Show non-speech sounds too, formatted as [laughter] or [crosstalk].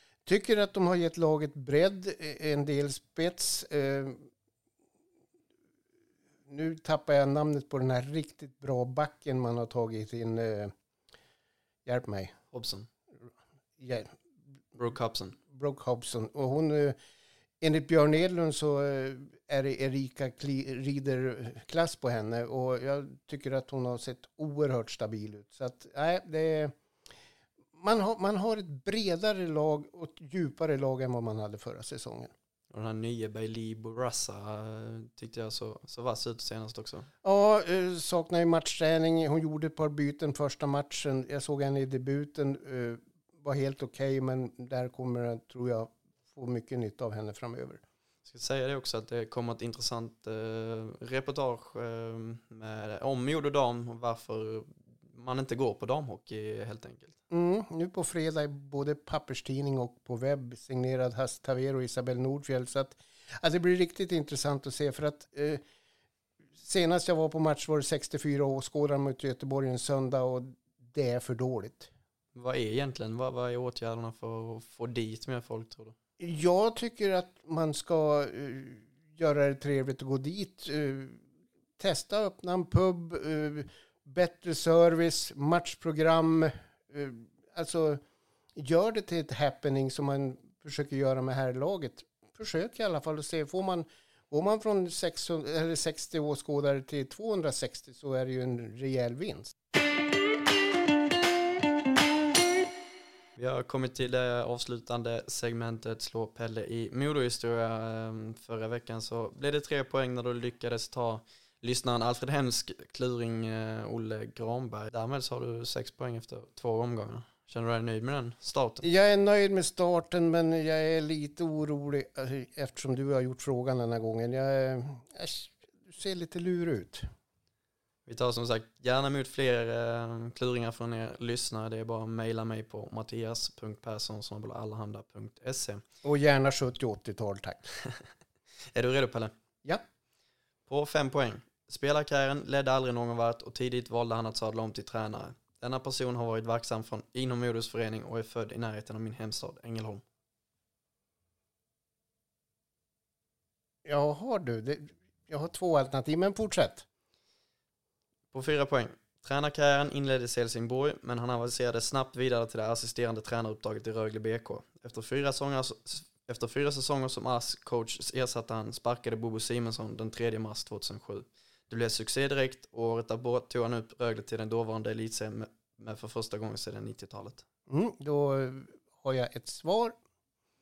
Tycker att de har gett laget bredd, eh, en del spets. Eh, nu tappar jag namnet på den här riktigt bra backen man har tagit in. Eh, hjälp mig. Hobson. Ja. Brooke Hobson. Brooke Hobson. Och hon, enligt Björn Edlund så är det Erika Rieder-klass på henne. Och jag tycker att hon har sett oerhört stabil ut. Så att, nej, det är man, har, man har ett bredare lag och ett djupare lag än vad man hade förra säsongen. Och den här nya Bailey Bourassa eh, tyckte jag så, så vass ut senast också. Ja, eh, saknar ju matchträning. Hon gjorde ett par byten första matchen. Jag såg henne i debuten. Eh, var helt okej, okay, men där kommer jag, tror jag, få mycket nytta av henne framöver. Jag ska säga det också att det kommer ett intressant eh, reportage eh, med, om Modo Dam och varför man inte går på damhockey helt enkelt. Mm, nu på fredag både papperstidning och på webb signerad Hasse Tavero och Isabel Nordfjell. Så att, alltså det blir riktigt intressant att se för att eh, senast jag var på match var det 64 åskådare mot Göteborg en söndag och det är för dåligt. Vad är egentligen, vad, vad är åtgärderna för att få dit mer folk tror du? Jag tycker att man ska uh, göra det trevligt att gå dit. Uh, testa öppna en pub, uh, bättre service, matchprogram. Eh, alltså, gör det till ett happening som man försöker göra med här laget. Försök i alla fall att se, får man Går man från 600, eller 60 åskådare till 260 så är det ju en rejäl vinst. Vi har kommit till det avslutande segmentet Slå Pelle i Modohistoria. Ehm, förra veckan så blev det tre poäng när du lyckades ta lyssnaren Alfred Hemsk, kluring eh, Olle Granberg. Därmed så har du sex poäng efter två omgångar. Känner du dig nöjd med den starten? Jag är nöjd med starten men jag är lite orolig eh, eftersom du har gjort frågan den här gången. Jag, jag ser lite lur ut. Vi tar som sagt gärna emot fler eh, kluringar från er lyssnare. Det är bara att mejla mig på mattias.persson.allehanda.se Och gärna 70-80-tal, tack. [laughs] är du redo Pelle? Ja. På fem poäng. Spelarkarriären ledde aldrig någon vart och tidigt valde han att sadla om till tränare. Denna person har varit verksam från inom Modos förening och är född i närheten av min hemstad Ängelholm. Ja, har du. Det, jag har två alternativ, men fortsätt. På fyra poäng. Tränarkarriären inleddes i Helsingborg, men han avancerade snabbt vidare till det assisterande tränaruppdraget i Rögle BK. Efter fyra, sånger, efter fyra säsonger som ASS-coach ersatte han sparkade Bobo Simonsson den 3 mars 2007. Det blev succé direkt och året därpå tog han upp Rögle till den dåvarande elitserien med för första gången sedan 90-talet. Mm, då har jag ett svar.